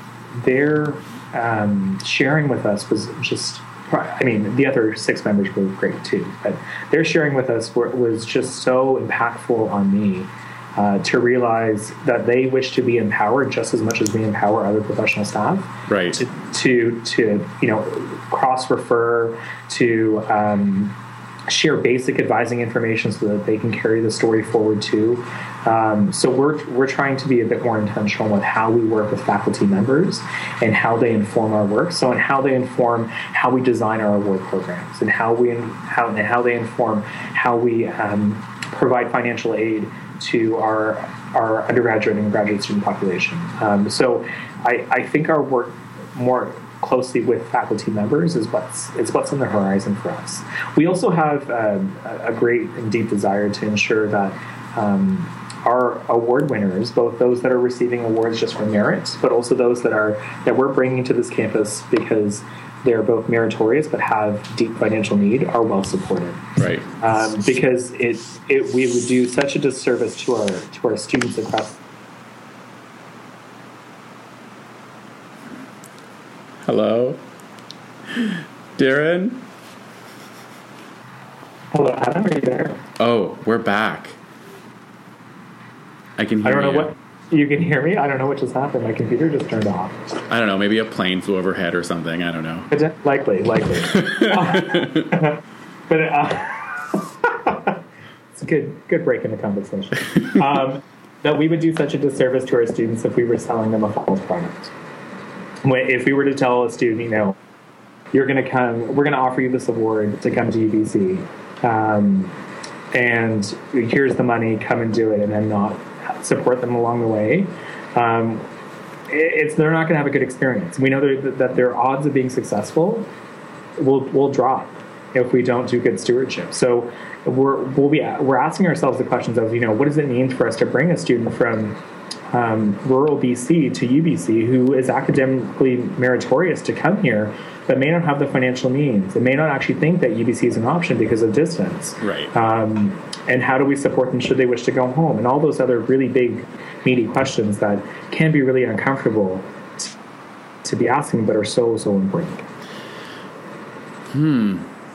their um, sharing with us was just I mean, the other six members were great too, but their sharing with us were, was just so impactful on me uh, to realize that they wish to be empowered just as much as we empower other professional staff Right. to, to, to you know, cross refer, to um, share basic advising information so that they can carry the story forward too. Um, so we're we're trying to be a bit more intentional with how we work with faculty members and how they inform our work. So and how they inform how we design our award programs and how we how and how they inform how we um, provide financial aid to our our undergraduate and graduate student population. Um, so I, I think our work more closely with faculty members is what's is what's on the horizon for us. We also have um, a a great and deep desire to ensure that um, our award winners, both those that are receiving awards just for merit, but also those that are that we're bringing to this campus because they're both meritorious but have deep financial need, are well supported. Right. Um, because it it we would do such a disservice to our to our students across Hello. Darren? Hello, Adam, are you there? Oh, we're back. I can hear I don't know you. what you can hear me. I don't know what just happened. My computer just turned off. I don't know. Maybe a plane flew overhead or something. I don't know. But likely, likely. but uh, it's a good, good break in the conversation. Um, that we would do such a disservice to our students if we were selling them a false product. If we were to tell a student, you know, you're going to come, we're going to offer you this award to come to UBC, um, and here's the money, come and do it, and then not support them along the way. Um, it's they're not going to have a good experience. We know that, that their odds of being successful will will drop if we don't do good stewardship. So we're we'll be we're asking ourselves the questions of you know what does it mean for us to bring a student from um, rural BC to UBC who is academically meritorious to come here, but may not have the financial means. They may not actually think that UBC is an option because of distance. Right. Um, and how do we support them should they wish to go home? And all those other really big, meaty questions that can be really uncomfortable to be asking, but are so so important. Hmm.